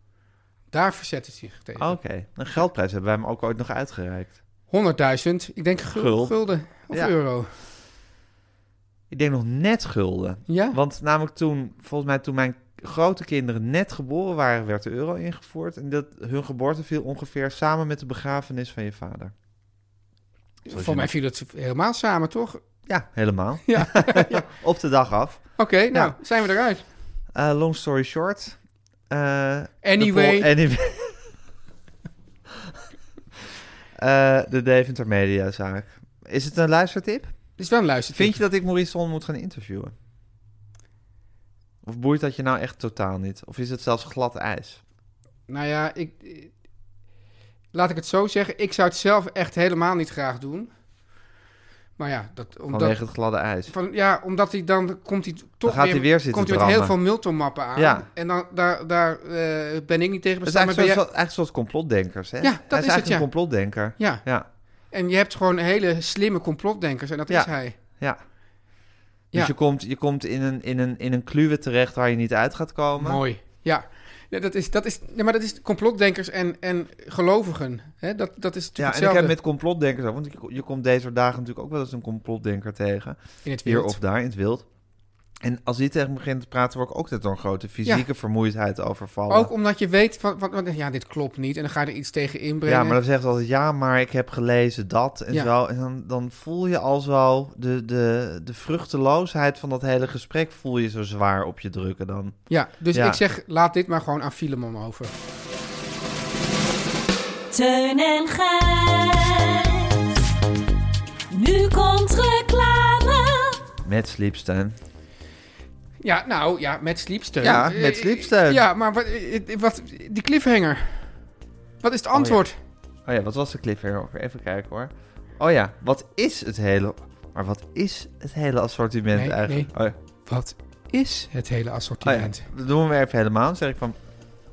daar verzet het zich tegen. Oké. Een geldprijs hebben wij hem ook ooit nog uitgereikt. 100.000. Ik denk gul- Gul. gulden of Ja. euro. Ik denk nog net gulden. Ja? Want namelijk toen, volgens mij toen mijn grote kinderen net geboren waren, werd de euro ingevoerd. En dat, hun geboorte viel ongeveer samen met de begrafenis van je vader. Zoals je Voor mij nog- viel het helemaal samen, toch? Oké, Ja, helemaal. Ja. Op de dag af. nou, zijn we eruit. Eh, long story short. eh, Anyway. De, pol- anyway. Eh, de Deventer Mediazaak. Is het een luistertip? Het is wel een luistertip. Vind je dat ik Maurice Son moet gaan interviewen? Of boeit dat je nou echt totaal niet? Of is het zelfs glad ijs? Nou ja, ik... eh, Laat ik het zo zeggen. Ik zou het zelf echt helemaal niet graag doen. Maar ja, dat, Vanwege omdat... het gladde ijs. Van, ja, omdat hij dan komt hij toch Dan gaat weer, hij weer zitten komt hij met heel drammen. veel Milton-mappen aan. Ja. En dan, daar, daar eh, ben ik niet tegen Het is bestemd. eigenlijk, maar zo, ben zo- eigenlijk zoals complotdenkers, hè? Ja, dat hij is, is het, eigenlijk ja. een complotdenker. jij- ja, Ja, en je hebt gewoon hele slimme complotdenkers. En dat Ja. is hij. ja. Dus Ja. je komt, je komt in, een, in, een, in een kluwe terecht waar je niet uit gaat komen. Mooi. Ja. Ja, dat is, dat is, ja, maar dat is complotdenkers en, en gelovigen. Hè? Dat, dat is Ja, en ik heb natuurlijk hetzelfde met complotdenkers ook, want je, je komt deze dagen natuurlijk ook wel eens een complotdenker tegen. in het Hier wereld. of daar in het wild. En als die tegen me begint te praten, word ik ook net door een grote fysieke vermoeidheid overvallen. Ook omdat je weet van, van, van, ja, dit klopt niet. En dan ga je er iets tegen inbrengen. Ja, maar dan zegt ze altijd, ja, maar ik heb gelezen dat en Ja. zo. En dan, dan voel je al zo, de, de, de vruchteloosheid van dat hele gesprek voel je zo zwaar op je drukken dan. ja dus Ja. ik zeg, laat dit maar gewoon aan Filemon over. Teun en Gijs. Nu komt reclame. Met sleepsteun. Ja, nou, ja, met sleepsteun. Ja, Eh, met sleepsteun. Ja, maar wat, eh, wat, die cliffhanger. Wat is het ja. antwoord? Oh ja, wat was de cliffhanger ook weer? Even kijken hoor. Oh ja, wat is het hele... Maar wat is het hele assortiment Nee, eigenlijk? Oh, ja. Wat is het hele Oh ja, assortiment? dat doen we weer even helemaal. Dan zeg ik van...